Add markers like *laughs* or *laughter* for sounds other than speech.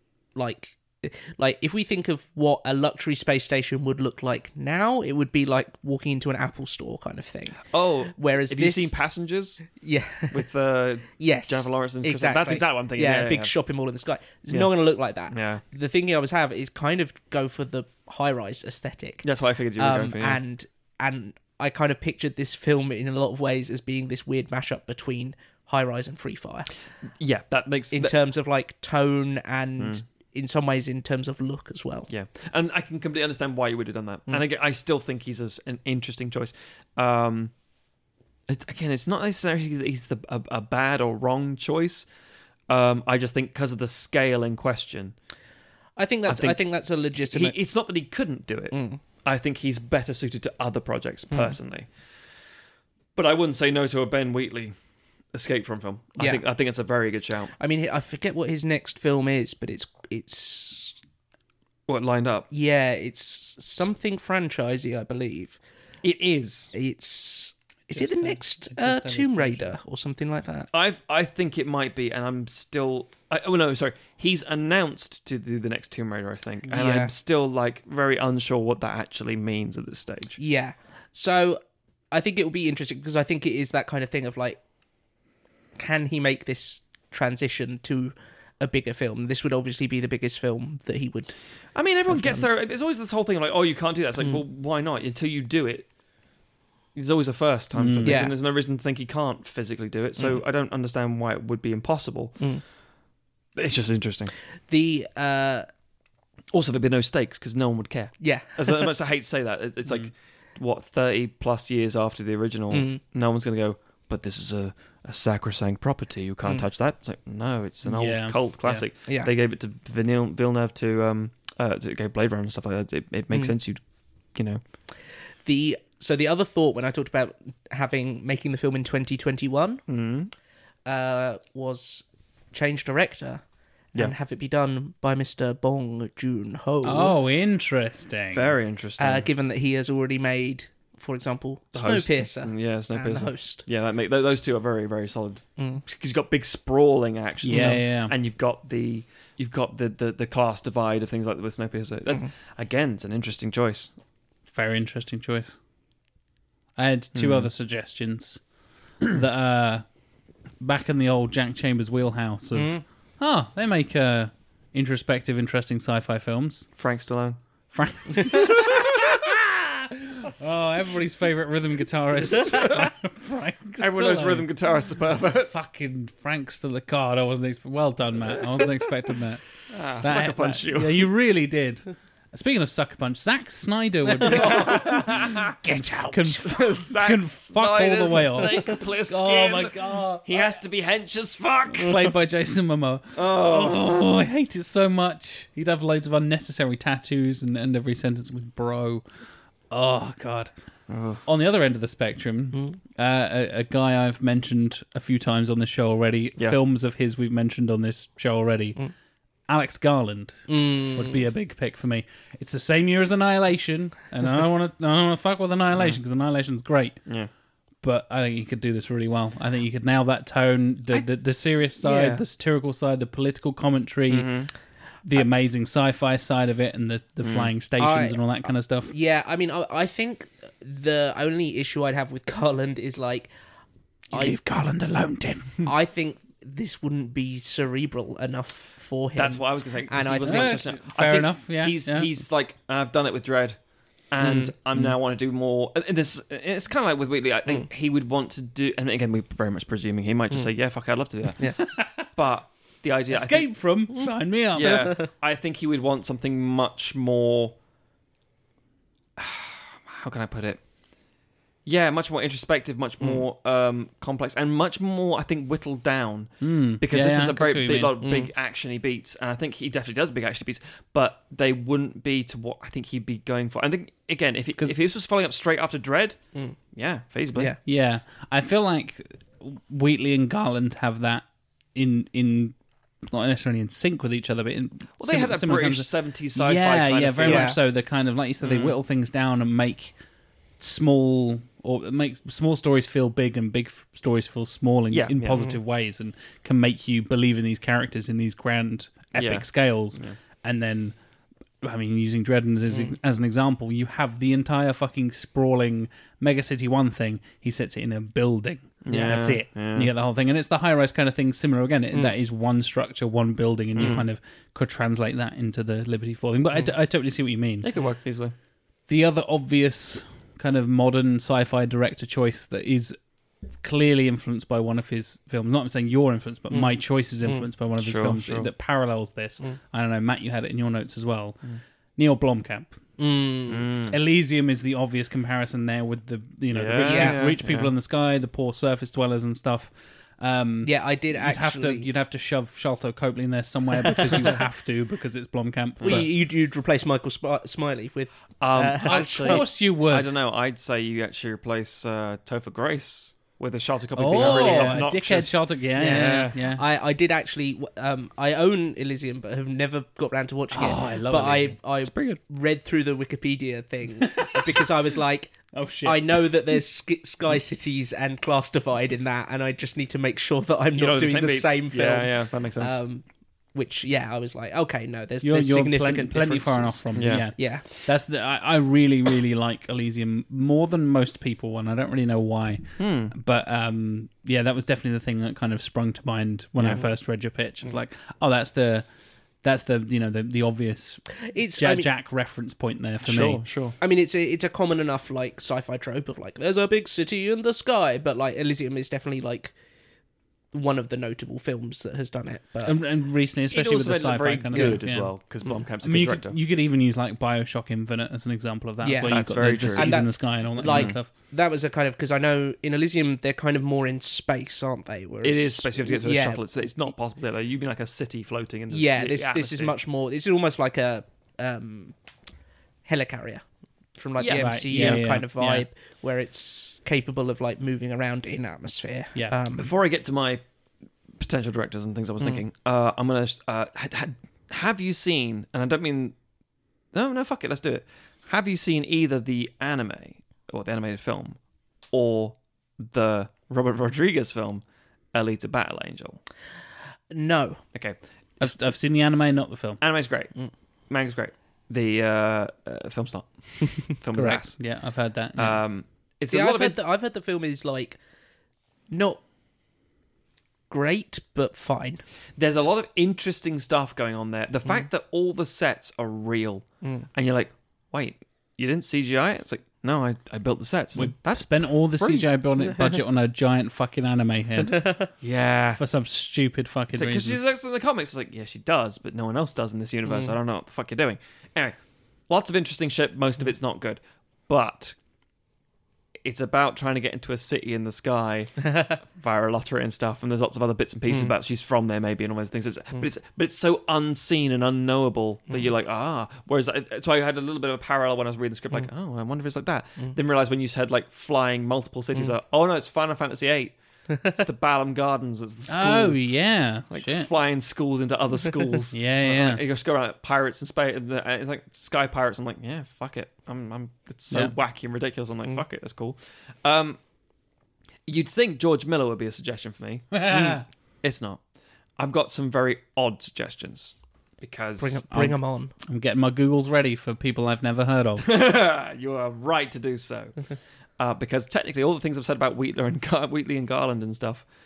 like like if we think of what a luxury space station would look like now, it would be like walking into an Apple store kind of thing. Oh, Whereas have this, you seen Passengers yeah, with uh, yes, Jennifer Lawrence and Chris- exactly. That's exactly what I'm thinking. Yeah, yeah big shopping mall in the sky. It's not going to look like that. Yeah. The thinking I was have is kind of go for the high rise aesthetic. That's what I figured you were going Um, for. Yeah. and and I kind of pictured this film in a lot of ways as being this weird mashup between high rise and free fire yeah, that makes in that- Mm. terms of like tone and in some ways in terms of look as well. Yeah, and I can completely understand why you would have done Hmm. that. And again, I still think he's a, an interesting choice. Um, it, again, it's not necessarily that he's the, a, a bad or wrong choice. Um, I just think because of the scale in question, I think that's I think, think- that's a he, legitimate. it's not that he couldn't do it. Mm. I think he's better suited to other projects personally. But I wouldn't say no to a Ben Wheatley escape from film. I Yeah. think I think it's a very good shout. I mean, I forget what his next film is, but it's it's What lined up? yeah, it's something franchisey, I believe. It is. It's is it the next uh, Tomb Raider or something like that? I've I think it might be, and I'm still. I, oh no, sorry. He's announced to do the next Tomb Raider, I think, and Yeah. I'm still like very unsure what that actually means at this stage. Yeah. So I think it will be interesting because I think it is that kind of thing of like, can he make this transition to a bigger film? This would obviously be the biggest film that he would. I mean, everyone gets their. There's always this whole thing like, oh, you can't do that. Mm. It's like, well, why not? Until you do it, there's always a first time Mm. for things, Yeah. and there's no reason to think he can't physically do it. So I don't understand why it would be impossible. It's just interesting. The uh, Also, there'd be no stakes because no one would care. yeah, As much as I hate to say that, it- it's Mm. like what thirty plus years after the original, no one's going to go. But this is a, a sacrosanct property. You can't touch that. It's like no, it's an old Mm. Yeah. cult classic. Yeah. Yeah. They gave it to Vinil- Villeneuve to um uh to go Blade Runner and stuff like that. It, it Mm. makes sense. You'd you know the so the other thought when I talked about having making the film in 2021 Mm. uh, was change director Yeah. and have it be done by Mr. Bong Joon Ho. Oh, interesting. very interesting. uh, given that he has already made, for example, Host. Snowpiercer Mm, Yeah, and the Snowpiercer. Host. Yeah, that make tho- those two are very very solid because you've got big sprawling action Mm. Yeah, stuff, yeah. and you've got the you've got the the, the class divide of things like with Snowpiercer. That's, Mm-hmm. Again, it's an interesting choice. It's a very interesting choice. I had two other suggestions *coughs* that uh back in the old Jack Chambers wheelhouse of oh, they make uh introspective, interesting sci-fi films. Frank Stallone. Frank *laughs* Oh, everybody's favorite rhythm guitarist. Frank Everyone knows Stallone. rhythm guitarists *laughs* are perverts. *laughs* Fucking Frank Stillacard. I wasn't expect- well done, Matt. I wasn't expecting that. *laughs* Ah, That- sucker punch that- you. Yeah, you really *laughs* did. Speaking of sucker punch, Zack Snyder would Get out. can Zack can fuck all the Snyder's way off. Snake *laughs* Plissken. Oh my *laughs* god. He has to be hench as fuck. Played by Jason Momoa. Oh. I hate it so much. He'd have loads of unnecessary tattoos and end every sentence with bro. Oh god. On the other end of the spectrum, uh, a, a guy I've mentioned a few times on the show already, Yeah. films of his we've mentioned on this show already, Alex Garland would be a big pick for me. It's the same year as Annihilation, and I don't want to. I don't want to fuck with Annihilation because Annihilation's great. Yeah. But I think you could do this really well. I think you could nail that tone, the the, the serious side, Yeah. Mm-hmm. the satirical side, the political commentary, the amazing sci-fi side of it, and the, Mm. the flying stations I- and all that kind of stuff. Yeah, I mean, I, I think the only issue I'd have with *laughs* Garland is like, I, Garland alone, *laughs* Tim. I think this wouldn't be cerebral enough for him. That's what I was going to say. And And I I was think- not Yeah, fair enough, yeah, he's yeah. Mm, he's like I've done it with Dread, and I'm now want to do more. And and this uh, it's kind of like with Wheatley. I Mm. think he would want to do. And again, we're very much presuming he might just say, "Yeah, fuck, it, I'd love to do that." Yeah. *laughs* but the idea, I think, Mm. Escape from. Sign me up. yeah, I think he would want something much more. *sighs* How can I put it? Yeah, much more introspective, much Hmm. more um, complex, and much more, I think, whittled down because Yeah, this Hmm. yeah, is I a can very see what you big, mean. Hmm. lot of big actiony beats, and I think he definitely does big action beats, but they wouldn't be to what I think he'd be going for. I think again, if he, if he was just following up straight after Dread, yeah, feasibly, Yeah. Hmm. Yeah, I feel like Wheatley and Garland have that in in not necessarily in sync with each other, but in Well, they sim- had that similar British kinds '70s of- sci-fi. yeah, kind yeah, of Mm. very feel. Yeah. much so. They're kind of like you said, they whittle things down and make small or make small stories feel big and big f- stories feel small in, Yeah, in yeah. positive ways and can make you believe in these characters in these grand epic Yeah. scales and then I mean, using Dredden as, Hmm. as an example, you have the entire fucking sprawling Mega City 1 thing. He sets it in a building. Yeah, That's it. yeah. Hmm. And you get the whole thing. And it's the high rise kind of thing, similar again. It, That is one structure, one building, and you kind of could translate that into the Liberty 4 thing. But Hmm. I, d- I totally see what you mean. They could work easily. The other obvious kind of modern sci fi director choice that is clearly influenced by one of his films, not I'm saying your influence, but my choice is influenced by one of his Mm. Sure, films sure. Mm. that parallels this. I don't know, Matt, you had it in your notes as well. Neil Blomkamp. Mm. Elysium is the obvious comparison there with the you know the rich, Yeah, people, yeah, rich people yeah. in the sky, the poor surface dwellers and stuff. Um, Yeah, I did you'd have actually. to you'd have to shove Shalto Copley in there somewhere because *laughs* you have to because it's Blomkamp. Well, but- you, you'd, you'd replace Michael Sp- Smiley with. *laughs* Um, Uh, actually, of course you would. I don't know. I'd say you actually replace uh, Topher Grace with a shelter copy being Oh, really a obnoxious. dickhead Shalto. Yeah, yeah, Yeah. yeah. I, I did actually. Um, I own Elysium, but have never got round to watching it. Oh, I love but Elysium. I, I pretty good. read through the *laughs* Wikipedia thing because I was like, Oh shit! I know that *laughs* there's sk- Sky Cities and Class Divide in that, and I just need to make sure that I'm You not know, doing the beats. same film. Yeah, yeah, that makes sense. Um, which, yeah, I was like, okay, no, there's, you're there's you're plenty, significant plenty far enough differences. from Yeah. yeah. Yeah, That's the I, I really really like Elysium more than most people, and I don't really know why. Hmm. But um, yeah, that was definitely the thing that kind of sprung to mind when I first read your pitch. Hmm. It's like, oh, that's the that's the you know the, the obvious it's. Ja- I mean, Jack reference point there for sure, me. sure. I mean, it's a it's a common enough like sci-fi trope of like there's a big city in the sky, but like Elysium is definitely like one of the notable films that has done it. But And, and recently, It especially with also the made it sci-fi very kind of good thing, as yeah. well because Blomkamp's I a mean, good you could, director. you could even use like Bioshock Infinite as an example of that, Yeah. where you've That's got very the, the true. cities And in the that's- sky and all that like- kind of stuff. that was a kind of because I know in Elysium they're kind of more in space, aren't they? Whereas, It is especially if you have to get to the yeah, shuttle. It's, it's not possible there. though. You'd be like a city floating in the Yeah, the this this is atmosphere. much more. This is almost like a um, helicarrier from like Yeah. the Right, MCU yeah, yeah, kind of yeah. vibe, where it's capable of like moving around in atmosphere. Yeah. um, Before I get to my potential directors and things I was thinking, uh, I'm gonna uh, ha- ha- have you seen? And I don't mean no, no, fuck it, let's do it. Have you seen either the anime or the animated film or the Robert Rodriguez film, Elita Battle Angel? no, Okay, I've, I've seen the anime, not the film. anime's great, manga's great. The uh, uh, film's not. *laughs* film's ass. Yeah, I've heard that. yeah. Um, it's See, a lot I've of heard that I've heard the film is like not great, but fine. there's a lot of interesting stuff going on there. The fact that all the sets are real, and you're like, wait, you didn't CGI? it? It's like, no, I, I built the sets. We That's spent all the brilliant. CGI *laughs* bon- budget on a giant fucking anime head yeah. for some stupid fucking Because reason. Mm. she's like in the comics, it's like, yeah, she does, but no one else does in this universe. I don't know what the fuck you're doing. Anyway, lots of interesting shit. Most of it's not good, but it's about trying to get into a city in *laughs* the sky via a lottery and stuff. And there's lots of other bits and pieces Mm. about she's from there, maybe, and all those things. It's, But it's but it's so unseen and unknowable that Mm. you're like, ah. Whereas I- that's why I had a little bit of a parallel when I was reading the script, Mm. Mm. like, oh, I wonder if it's like that. Then realize when you said like flying multiple cities, like, oh no, it's Final Fantasy VIII. it's *laughs* the Balam Gardens. It's the school. Oh yeah, like Shit. flying schools into other *laughs* schools. Yeah, yeah. Like, you just go around like, pirates and space. It's like sky pirates. I'm like, yeah, fuck it. I'm, I'm. It's so Yeah. Mm. wacky and ridiculous. I'm like, fuck it. That's cool. Um, you'd think George Miller would be a suggestion for me. It's not. I've got some very odd suggestions because Bring, 'em- bring 'em on. *laughs* I'm getting my Googles ready for people I've never heard *laughs* of. *laughs* you are right to *laughs* do so. Uh, because technically, all the things I've said about Wheatler and Gar- Wheatley and Garland and stuff